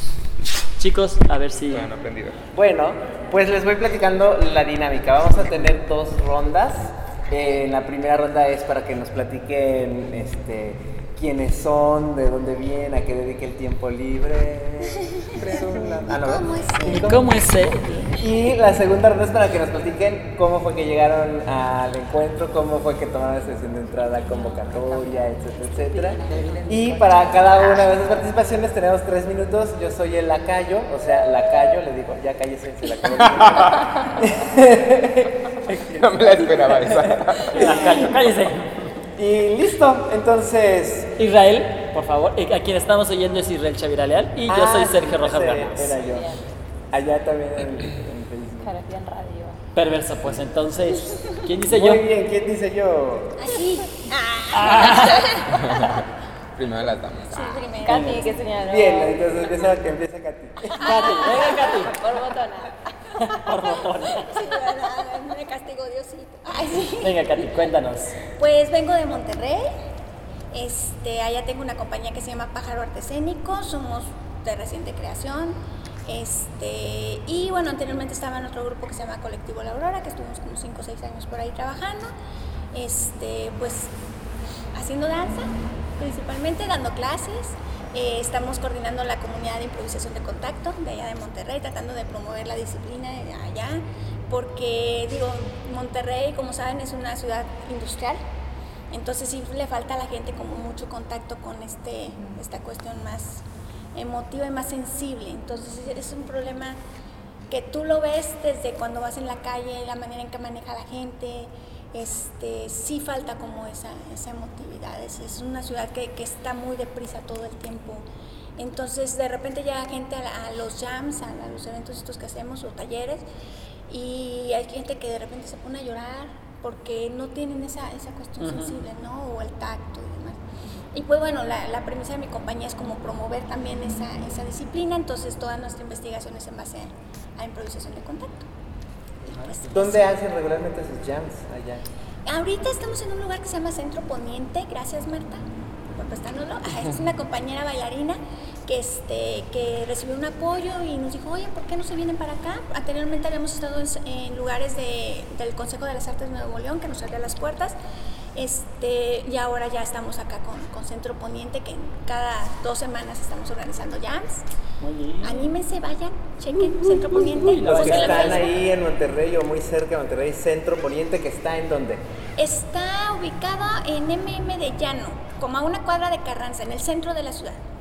Chicos, a ver si... Bueno, pues les voy platicando la dinámica. Vamos a tener dos rondas. Eh, la primera ronda es para que nos platiquen este, quiénes son, de dónde vienen, a qué dedique el tiempo libre. Ah, no, ¿verdad? ¿Cómo es él? Y la segunda ronda es para que nos platiquen cómo fue que llegaron al encuentro, cómo fue que tomaron la sesión de entrada, convocatoria, etcétera, etcétera. Y para cada una de esas participaciones tenemos tres minutos. Yo soy el lacayo, o sea, lacayo, le digo, ya cállese, se la No me la esperaba esa. Cállese, cállese. Y listo, entonces. Israel, por favor. Eh, A quien estamos oyendo es Israel Chavira Leal y yo Ah, soy Sergio sí, Rojas ese Bernales. Era yo. Allá también en, en Facebook. en radio. Perverso, pues entonces, ¿quién dice yo? Muy bien, ¿quién dice yo? Así. Primero las damas. Katy, que señaló. Bien, entonces empieza, que empieza Katy. Katy, venga Katy. Por botona. Por favor. Sí, ¿verdad? Me castigó Diosito. Ay, sí. Venga Katy, cuéntanos. Pues vengo de Monterrey. Este, allá tengo una compañía que se llama Pájaro Artesénico. Somos de reciente creación. Este, y bueno, anteriormente estaba en otro grupo que se llama Colectivo La Aurora, que estuvimos como 5 o 6 años por ahí trabajando. Este, pues haciendo danza, principalmente dando clases. Eh, estamos coordinando la comunidad de improvisación de contacto de allá de Monterrey, tratando de promover la disciplina allá, porque digo, Monterrey, como saben, es una ciudad industrial, entonces sí le falta a la gente como mucho contacto con este, esta cuestión más emotiva y más sensible. Entonces es un problema que tú lo ves desde cuando vas en la calle, la manera en que maneja la gente, este, sí falta como esa, esa emotividad. Es, es una ciudad que, que está muy deprisa todo el tiempo. Entonces de repente llega gente a, la- a los jams, a, a los eventos estos que hacemos o talleres, y hay gente que de repente se pone a llorar porque no tienen esa, esa cuestión sensible, ¿no? O el tacto y demás. Y pues bueno, la, la premisa de mi compañía es como promover también esa, esa disciplina, entonces toda nuestra investigación es en base a, a improvisación de contacto. ¿Dónde hacen regularmente sus jams allá? Ahorita estamos en un lugar que se llama Centro Poniente, gracias Marta por prestárnoslo. Es una compañera bailarina que, este, que recibió un apoyo y nos dijo, oye, ¿por qué no se vienen para acá? Anteriormente habíamos estado en, en lugares de- del Consejo de las Artes de Nuevo León, que nos abría las puertas. Este, y ahora ya estamos acá con, con Centro Poniente, que cada dos semanas estamos organizando jams. Muy bien. Anímense, vayan, chequen Centro Poniente. Los que están ahí en Monterrey o muy cerca de Monterrey, Centro Poniente, que está en dónde? Está ubicado en MM de Llano, como a una cuadra de Carranza, en el centro de la ciudad.